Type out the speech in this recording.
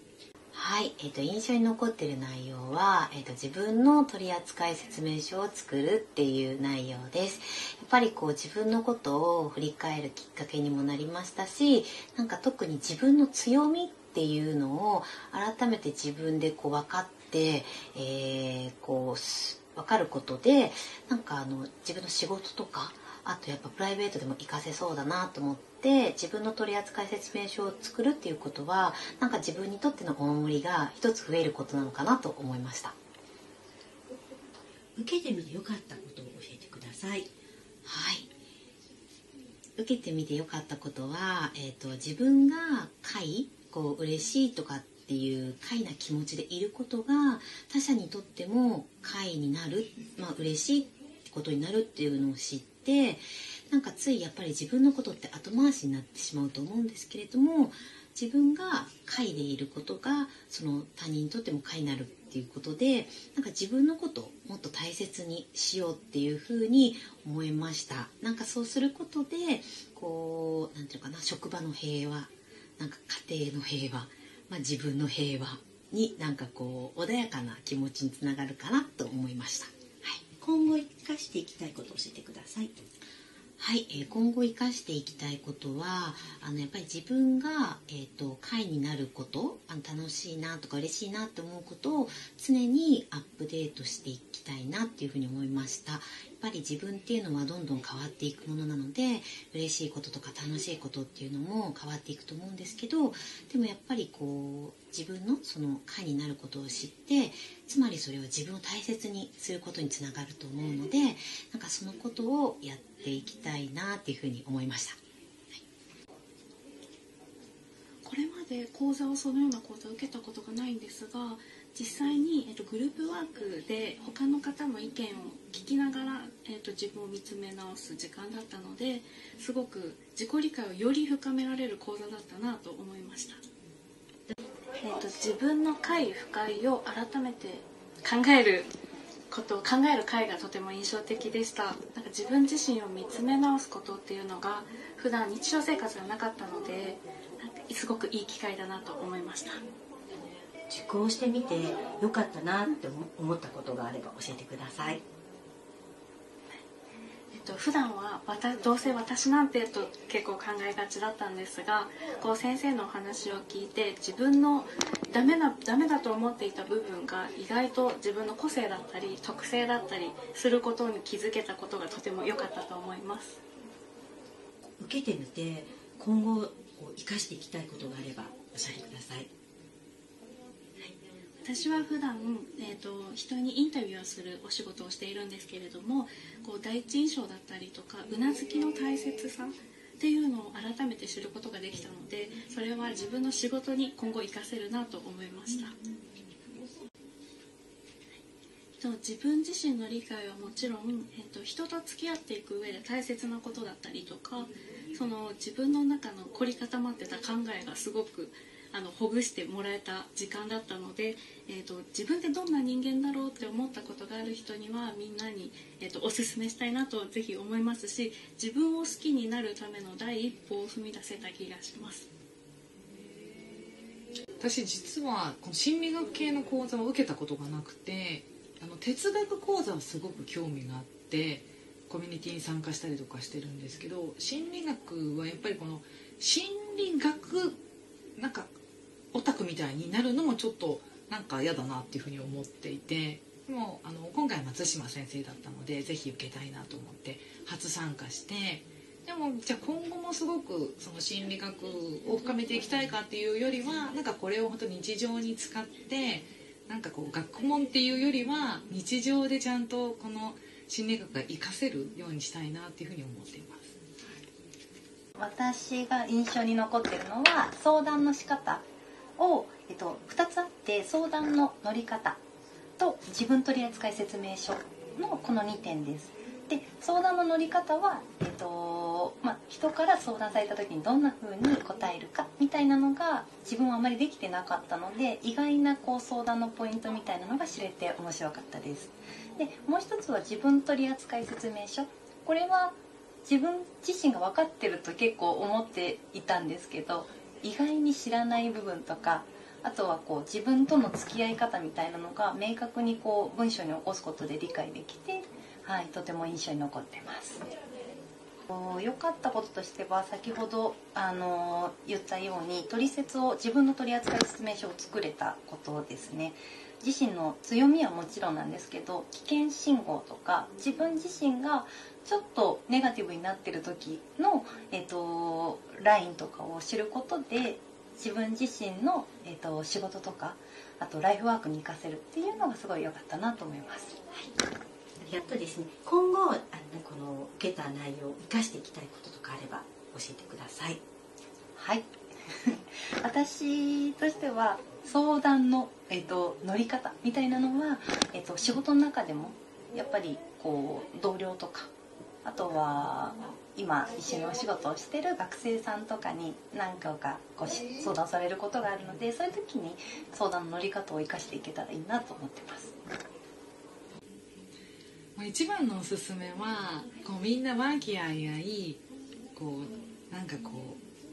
はい、えーと、印象に残ってる内容は、えーと、自分の取扱説明書を作るっていう内容です。やっぱりこう自分のことを振り返るきっかけにもなりましたしなんか特に自分の強みっていうのを改めて自分でこう分かって、えー、こう分かることでなんかあの自分の仕事とかあとやっぱプライベートでも活かせそうだなと思って自分の取扱説明書を作るっていうことはなんか自分にとってのお守りが一つ増えることなのかなと思いました。受けてみてよかったことを教えてください。はい。受けてみてよかったことは、えーと、自分が快こう嬉しいとかっていう快な気持ちでいることが他者にとっても快になる、まあ嬉しいことになるっていうのを知ってなんかついやっぱり自分のことって後回しになってしまうと思うんですけれども自分が快でいることがその他人にとっても快になるっていうことでなんか自分のことをもっと大切にしようっていうふうに思いましたなんかそうすることでこう何て言うかな職場の平和なんか家庭の平和、まあ、自分の平和になんかこう穏やかな気持ちにつながるかなと思いました。今後生かしていきたいことを教えてください。はい、えー、今後生かしていきたいことはあのやっぱり自分が、えーと、会になることあの楽しいなとか嬉しいなって思うことを常にアップデートしていきたいなっていうふうに思いましたぱり自分っていうのはどんどん変わっていくものなので嬉しいこととか楽しいことっていうのも変わっていくと思うんですけどでもやっぱりこう自分のその会になることを知ってつまりそれは自分を大切にすることにつながると思うのでなんかそのことをやっていきたいなっていうふうに思いました。これまで講座をそのような講座を受けたことがないんですが実際に、えっと、グループワークで他の方の意見を聞きながら、えっと、自分を見つめ直す時間だったのですごく自己理解をより深められる講座だったなと思いました、えっと、自分の快不快を改めて考えることを考える会がとても印象的でした。なんか自分自身を見つめ直すことっていうのが普段日常生活がなかったのですごくいい機会だなと思いました。受講してみてよかったなって思ったことがあれば教えてください。えっと、普段はどうせ私なんてと結構考えがちだったんですがこう先生のお話を聞いて自分のダメなダメだと思っていた部分が意外と自分の個性だったり特性だったりすることに気づけたことがとても良かったと思います受けてみて今後生かしていきたいことがあればおっしゃりください私は普段、えーと、人にインタビューをするお仕事をしているんですけれどもこう第一印象だったりとかうなずきの大切さっていうのを改めて知ることができたのでそれは自分の仕事に今後活かせるなと思いました。自分自身の理解はもちろん、えっと、人と付き合っていく上で大切なことだったりとかその自分の中の凝り固まってた考えがすごくあのほぐしてもらえた時間だったので、えーと、自分ってどんな人間だろうって思ったことがある人にはみんなに、えーと、おすすめしたいなとぜひ思いますし自分を好きになるための第一歩を踏み出せた気がします。私実はこの心理学系の講座を受けたことがなくてあの哲学講座はすごく興味があってコミュニティに参加したりとかしてるんですけど心理学はやっぱりこの心理学なんかオタクみたいになるのもちょっとなんか嫌だなっていうふうに思っていてでもあの今回松島先生だったので是非受けたいなと思って初参加してでもじゃあ今後もすごくその心理学を深めていきたいかっていうよりはなんかこれを本当日常に使ってなんかこう学問っていうよりは日常でちゃんとこの心理学が活かせるようにしたいなっていうふうに思っています。私が印象に残ってるのは相談の仕方を、えっと、2つあって相談の乗り方と自分取扱説明書のこの2点です。で相談の乗り方は、えっとまあ、人から相談された時にどんな風に答えるかみたいなのが自分はあまりできてなかったので意外なこう相談のポイントみたいなのが知れて面白かったです。でもう一つは自分取扱説明書これは自分自身が分かってると結構思っていたんですけど意外に知らない部分とかあとはこう自分との付き合い方みたいなのが明確にこう文章に起こすことで理解できて、はい、とても印象に残ってます。良かったこととしては先ほどあの言ったように取説を自分の取扱説明書を作れたことですね自身の強みはもちろんなんですけど危険信号とか自分自身がちょっとネガティブになってる時の、えーと、ラインとかを知ることで自分自身の、えーと、仕事とかあとライフワークに生かせるっていうのがすごい良かったなと思います。はい、ありがとうですね今後あのこの受けた内容を生かしていきたいこととかあれば教えてください。はい 私としては相談の、えーと、乗り方みたいなのは、えーと仕事の中でもやっぱりこう同僚とかあとは今一緒にお仕事をしてる学生さんとかに何かかこう相談されることがあるのでそういう時に相談の乗り方を生かしていけたらいいなと思ってます。一番のおすすめはこうみんな和気あいあいこうなんかこ